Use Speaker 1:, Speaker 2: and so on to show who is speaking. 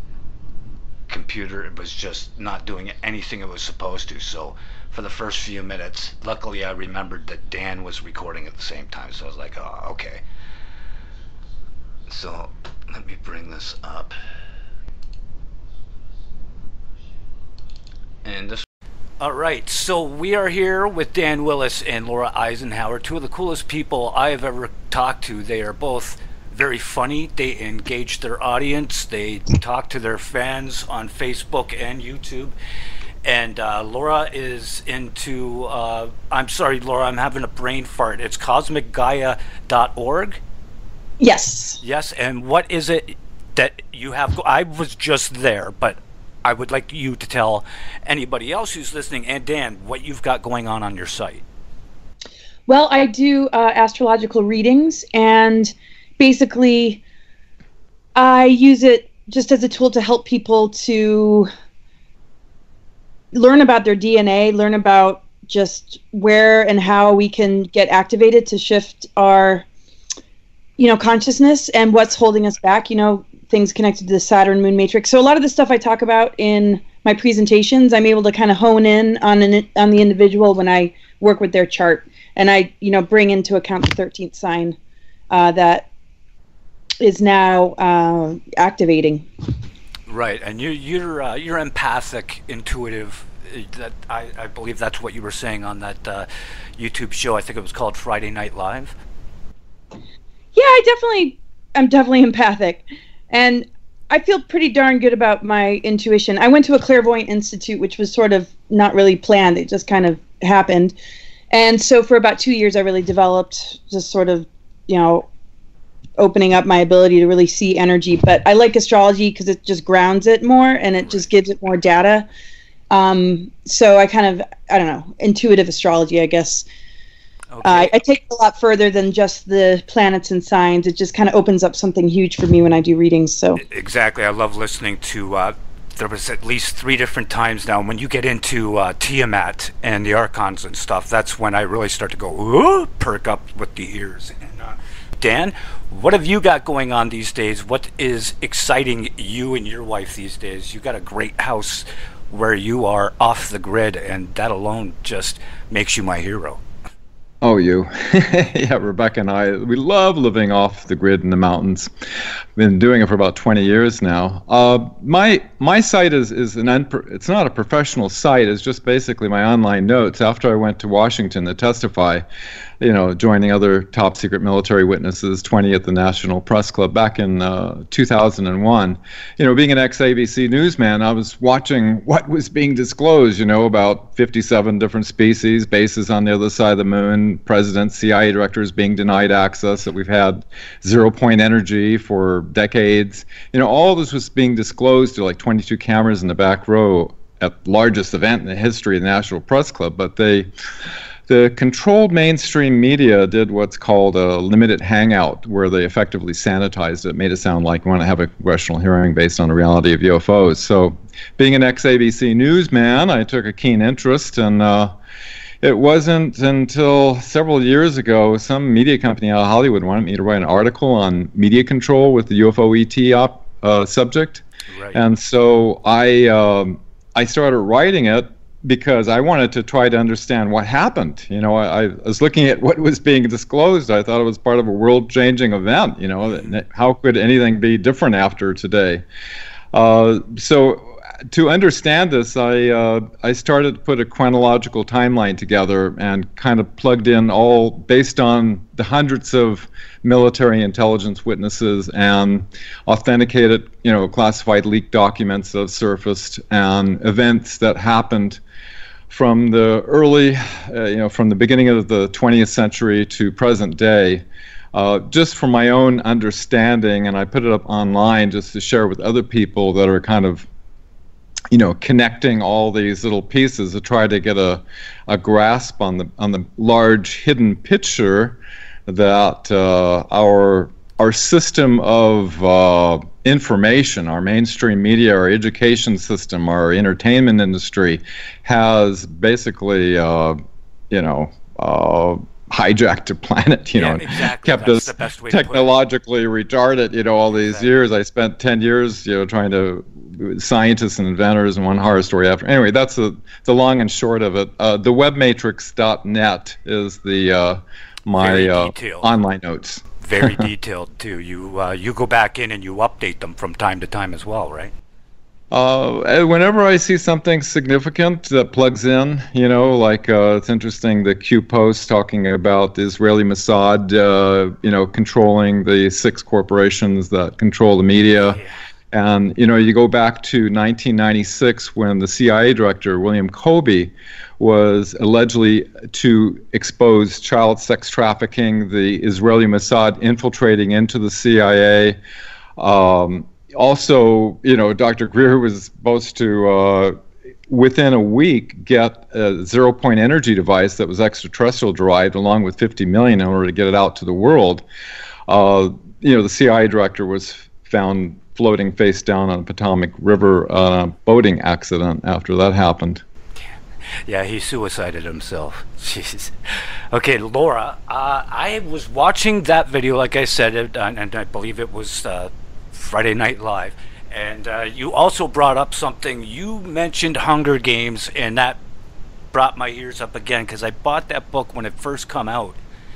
Speaker 1: computer it was just not doing anything it was supposed to. So for the first few minutes, luckily I remembered that Dan was recording at the same time. So I was like, oh, okay. So let me bring this up. And this. All right, so we are here with Dan Willis and Laura Eisenhower, two of the coolest people I have ever talked to. They are both very funny. They engage their audience. They talk to their fans on Facebook and YouTube. And uh, Laura is into, uh, I'm sorry, Laura, I'm having a brain fart. It's cosmicgaia.org.
Speaker 2: Yes.
Speaker 1: Yes. And what is it that you have? I was just there, but I would like you to tell anybody else who's listening and Dan what you've got going on on your site.
Speaker 2: Well, I do uh, astrological readings and basically I use it just as a tool to help people to learn about their DNA, learn about just where and how we can get activated to shift our you know consciousness and what's holding us back, you know, things connected to the Saturn moon matrix. So a lot of the stuff I talk about in my presentations, I'm able to kind of hone in on an, on the individual when I work with their chart and I, you know, bring into account the 13th sign uh, that is now uh, activating.
Speaker 1: Right, and you, you're uh, you're empathic, intuitive. That I, I believe that's what you were saying on that uh, YouTube show. I think it was called Friday Night Live.
Speaker 2: Yeah, I definitely, I'm definitely empathic, and I feel pretty darn good about my intuition. I went to a clairvoyant institute, which was sort of not really planned; it just kind of happened. And so, for about two years, I really developed just sort of, you know, opening up my ability to really see energy. But I like astrology because it just grounds it more and it just gives it more data. Um, so I kind of, I don't know, intuitive astrology, I guess. Okay. Uh, I take it a lot further than just the planets and signs. It just kind of opens up something huge for me when I do readings. So
Speaker 1: exactly, I love listening to uh, there was at least three different times now. When you get into uh, Tiamat and the Archons and stuff, that's when I really start to go Ooh, perk up with the ears. Dan, what have you got going on these days? What is exciting you and your wife these days? You got a great house where you are off the grid, and that alone just makes you my hero.
Speaker 3: Oh, you. yeah, Rebecca and I, we love living off the grid in the mountains. Been doing it for about 20 years now. Uh, my my site is, is an unpro- it's not a professional site. It's just basically my online notes. After I went to Washington to testify, you know, joining other top secret military witnesses, 20 at the National Press Club back in uh, 2001. You know, being an ex ABC newsman, I was watching what was being disclosed, you know, about 57 different species, bases on the other side of the moon, presidents, CIA directors being denied access, that we've had zero point energy for decades. You know, all this was being disclosed to like 22 cameras in the back row at largest event in the history of the National Press Club, but they the controlled mainstream media did what's called a limited hangout, where they effectively sanitized it, made it sound like we want to have a congressional hearing based on the reality of UFOs. So, being an ex ABC newsman, I took a keen interest, and uh, it wasn't until several years ago some media company out of Hollywood wanted me to write an article on media control with the UFO ET op, uh, subject. Right. And so I um, I started writing it because I wanted to try to understand what happened. You know, I, I, was looking at what was being disclosed. I thought it was part of a world-changing event. You know, how could anything be different after today? Uh, so to understand this, I uh, I started to put a chronological timeline together and kind of plugged in all based on the hundreds of military intelligence witnesses and authenticated, you know, classified leaked documents that surfaced and events that happened from the early, uh, you know, from the beginning of the 20th century to present day. Uh, just from my own understanding, and I put it up online just to share with other people that are kind of, you know, connecting all these little pieces to try to get a, a grasp on the on the large hidden picture that uh, our our system of uh, information, our mainstream media, our education system, our entertainment industry has basically, uh, you know, uh, hijacked the planet, you
Speaker 1: yeah,
Speaker 3: know,
Speaker 1: exactly.
Speaker 3: kept
Speaker 1: That's
Speaker 3: us technologically retarded, you know, all these exactly. years. I spent 10 years, you know, trying to scientists and inventors and one horror story after. Anyway, that's the, the long and short of it. Uh, the webmatrix.net is the uh, my uh, online notes
Speaker 1: very detailed too. You uh, you go back in and you update them from time to time as well, right?
Speaker 3: Uh, whenever I see something significant that plugs in, you know, like uh, it's interesting the Q post talking about Israeli Mossad, uh, you know, controlling the six corporations that control the media. Yeah. And, you know, you go back to 1996 when the CIA director, William Colby, was allegedly to expose child sex trafficking, the Israeli Mossad infiltrating into the CIA. Um, also, you know, Dr. Greer was supposed to, uh, within a week, get a zero point energy device that was extraterrestrial derived, along with 50 million, in order to get it out to the world. Uh, you know, the CIA director was found floating face down on a Potomac River boating accident after that happened
Speaker 1: yeah, he suicided himself. Jeez. Okay, Laura, uh, I was watching that video, like I said, and I believe it was uh, Friday Night Live. And uh, you also brought up something. You mentioned Hunger Games, and that brought my ears up again because I bought that book when it first come out,